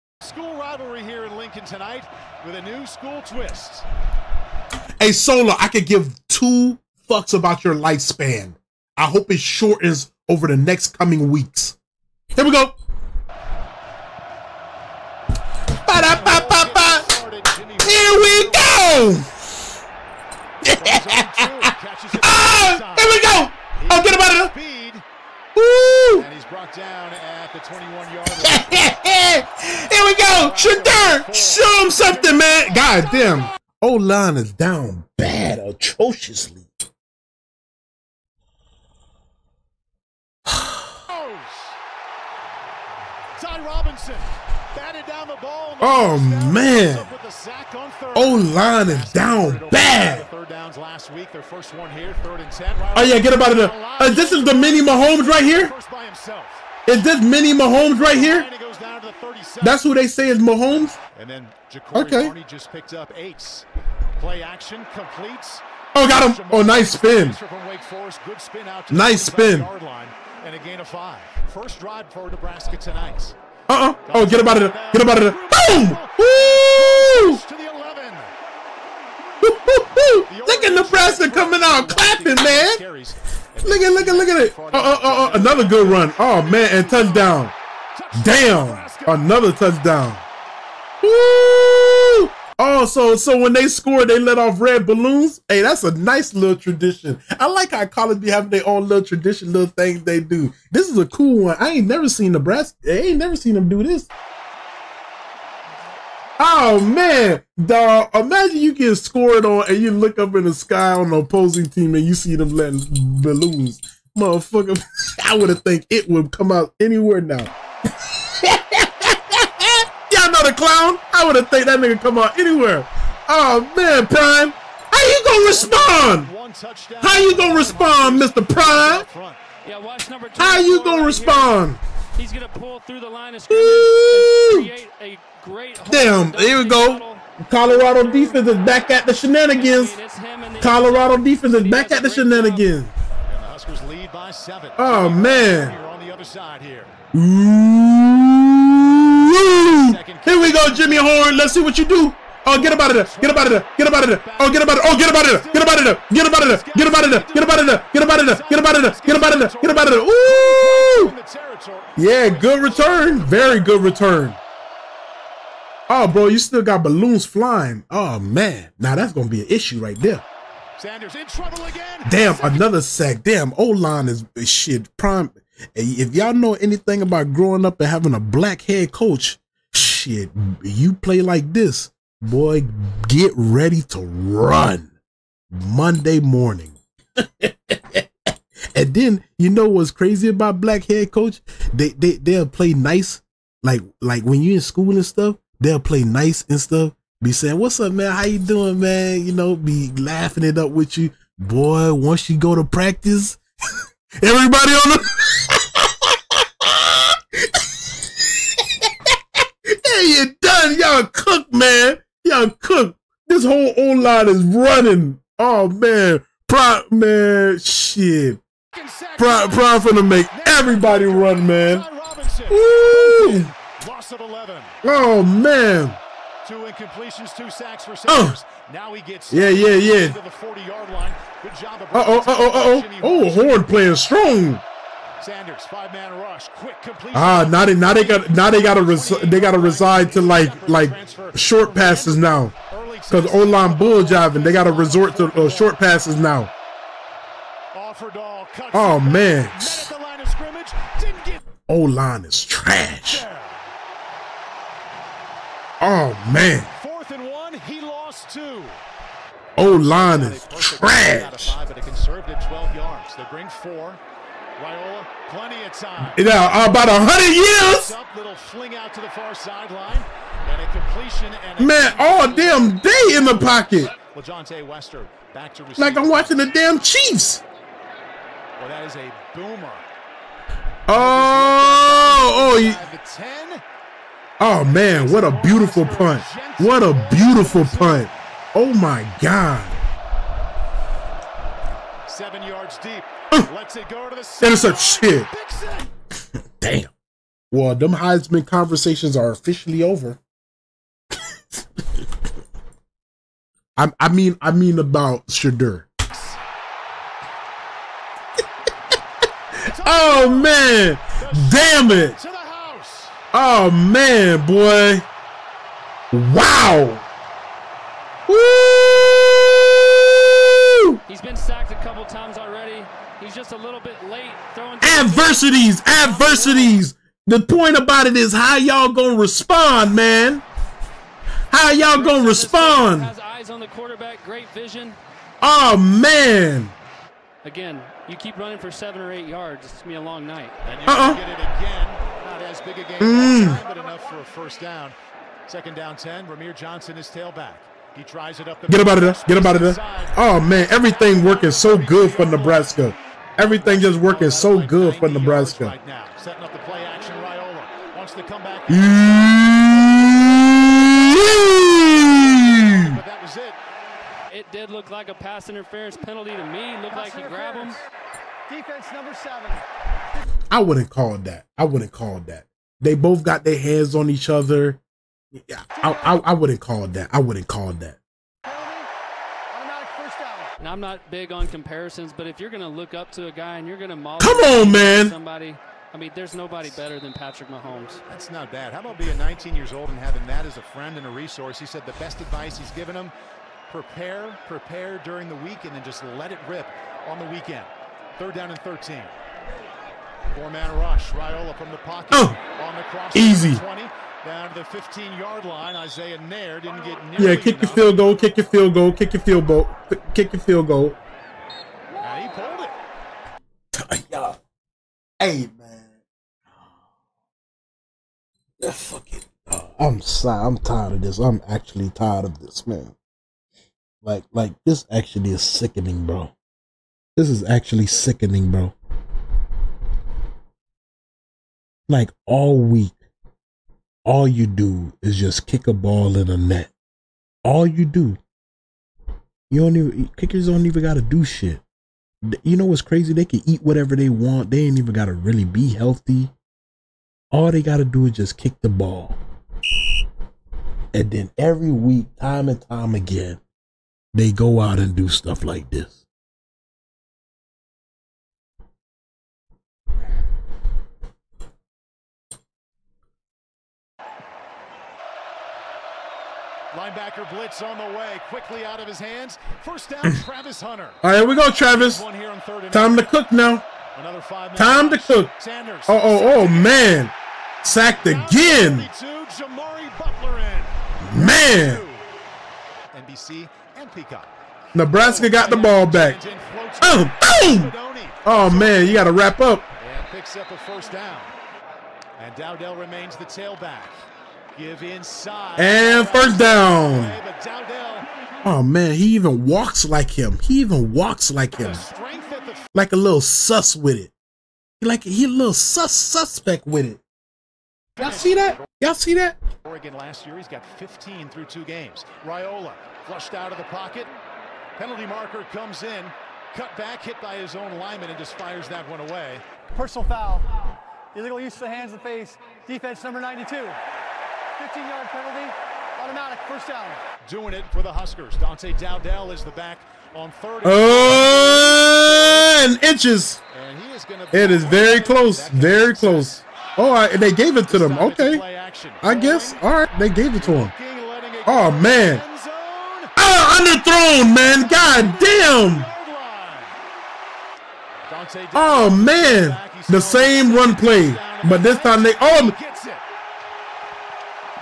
School rivalry here in Lincoln tonight with a new school twist. Hey, Solo, I could give two fucks about your lifespan. I hope it shortens over the next coming weeks. Here we go. Here we go. ah, here we go. Oh, get him out of there. Woo. And he's brought down at the 21 yard line. Here we go. Shedeur. Show him something, man. God damn. O line is down bad, atrociously. Ty Robinson batted down the ball. Oh, man. O line is down bad. Third downs last week. Their first one here, third and 10. Oh, yeah, get him out of there. Uh, this is the mini Mahomes right here? First by himself. Is this mini Mahomes right here? And it goes down to the 37. That's who they say is Mahomes? And then Okay. Just picked up eights. Play action completes. Oh, got him. Oh, nice spin. From Wake Forest, good spin out to Nice spin. And a gain of five. First drive for Nebraska tonight. Uh-uh. Oh, get him out of there. Get him out of there. Boom! Woo! To the 11. Woo, woo, woo. Look at Nebraska coming out clapping, man. Look at, look at, look at it. Oh, oh, oh, oh, another good run. Oh, man, and touchdown. Damn. Another touchdown. Woo! Oh, so so when they score, they let off red balloons. Hey, that's a nice little tradition. I like how college be having their own little tradition, little things they do. This is a cool one. I ain't never seen Nebraska. I ain't never seen them do this. Oh man, dog! Imagine you get scored on and you look up in the sky on the opposing team and you see them letting balloons, motherfucker. I would have think it would come out anywhere now. Y'all the clown? I would have think that nigga come out anywhere. Oh man, Prime, how you gonna respond? How you gonna respond, Mr. Prime? Front. Yeah, watch number two. How you gonna respond? He's gonna pull through the line of scrimmage and create a Damn, here we go. Colorado defense is back at the shenanigans. I mean, it's him and the- Colorado defense is back at the shenanigans. And the Huskers lead by seven. Oh man. Here on the other side here. We go, Jimmy Horn. Let's see what you do. Oh, get him out of there. Get him out of there. Get him out of there. Oh, get him out of there. Oh, get him out of there. Get him out of there. Get him out of there. Get him out of there. Get him out of there. Get him out of there. Get him out of there. Get him out of there. Get him out of there. Ooh. In the territory. Yeah, good return. Very good return. Oh, bro, you still got balloons flying. Oh, man. Now that's going to be an issue right there. Sanders in trouble again. Damn, another sack. Damn, O line is is shit. Prime. If y'all know anything about growing up and having a black head coach, shit, you play like this, boy, get ready to run Monday morning. and then you know what's crazy about black head coach? They they they'll play nice, like like when you're in school and stuff. They'll play nice and stuff. Be saying, "What's up, man? How you doing, man?" You know, be laughing it up with you, boy. Once you go to practice, everybody on the hey, you done. Y'all cook, man. Y'all cook. This whole O line is running. Oh man, Prime, man, shit. Prime, Prime finna make everybody run, man. Woo! Loss of 11. Oh man. Two incompletions, two sacks for Sanders. Now he gets Yeah, yeah, yeah. to the 40-yard line. Good job of Uh oh, uh oh, uh oh. Oh, Horn playing strong. Sanders, five-man rush, quick completion. Ah, now they now they got now they gotta res- they gotta reside to like like short passes now. Cause O line bull jiving, they gotta resort to uh, short passes now. Oh man, Met line of scrimmage. Didn't get O line is trash. Oh man, Fourth and one, he lost two. O line is perfect out of trash. five, but a conservative 12 yards. They bring four. Raiola, plenty of time. Yeah, uh, about a hundred years, little fling out to the far sideline, and a completion. And a man. All damn day in the pocket, LaJohntay Wester back to receive. like I'm watching the damn Chiefs. Well, that is a boomer. Oh, oh, you- Five to 10. Oh man, what a beautiful punt. What a beautiful punt. Oh my god. Seven yards deep. Sideline. shit. Sack. Well, them Heisman conversations are officially over. I, I mean, I mean about Shedeur. oh man, damn it! Oh man, boy! Wow! He's been sacked a couple times already. He's just a little bit late throwing. Adversities, adversities. The point about it is how y'all gonna respond, man. How y'all gonna respond? Has eyes on the quarterback, great vision. Oh man. Again, you keep running for seven or eight yards. It's gonna be a long night. And you Uh-uh. get it again. Not as big a game Mm. time, but enough for a first down. Second down 10. Rahmir Johnson is tailback. He tries it up the Get up out of there. Get up out of there. Oh man, everything working so good for Nebraska. Everything just working so good for Nebraska. Right now, setting up the play action. Raiola wants to come back. Mm. But that was it. It did look like a pass interference penalty to me. Looked like he grabbed him. Defense number seven. I wouldn't call it that. I wouldn't call it that. They both got their hands on each other. Yeah, I, I, I wouldn't call it that. I wouldn't call it that. Penalty. Automatic first down. And I'm not big on comparisons, but if you're gonna look up to a guy and you're gonna model Come on, man. somebody, I mean, there's nobody better than Patrick Mahomes. That's not bad. How about being 19 years old and having that as a friend and a resource? He said the best advice he's given him prepare, prepare during the week, and then just let it rip on the weekend. Third down and 13. Four man rush. Raiola from the pocket. Oh, on the cross. easy. 20. Down to the 15 yard line. Isaiah Neyor didn't get near Yeah, kick your field goal, kick your field goal, kick your field goal, kick your field goal. And he pulled it. Hey man, yeah, fuck it. Uh, I'm sorry. I'm tired of this. I'm actually tired of this, man. Like, like this actually is sickening, bro. This is actually sickening, bro. Like all week, all you do is just kick a ball in a net. All you do. You don't even kickers don't even gotta do shit. You know what's crazy? They can eat whatever they want. They ain't even gotta really be healthy. All they gotta do is just kick the ball. And then every week, time and time again, they go out and do stuff like this. Linebacker blitz on the way. Quickly out of his hands. First down, Travis Hunter. All right, here we go, Travis. One here on third and Time to cook now. Another five Time to cook. Sanders. Oh, oh, oh, man. Sacked again. 32, Jamari Butler in. Man. NBC and Peacock. Nebraska got the ball back. Oh, boom. Oh, man, you got to wrap up. And picks up a first down. And Dowdell remains the tailback. Give inside. And first down. Oh, man, he even walks like him. He even walks like him. strength at the Like a little sus with it. Like he a little sus suspect with it. Y'all see that? Y'all see that? Oregon last year. He's got 15 through two games. Raiola flushed out of the pocket. Penalty marker comes in. Cut back, hit by his own lineman, and just fires that one away. Personal foul. Illegal use of the hands and face. Defense number 92. 15 yard penalty. Automatic first down. Doing it for the Huskers. Dante Dowdell is the back on third. Oh, and inches. And he is gonna It is very close. Very close. Oh, I, they gave it to them. Okay. I guess. All right. They gave it to him. Oh, man. Oh, underthrown, man. God damn. Oh, man. The same run play. But this time they. Oh, Gets it.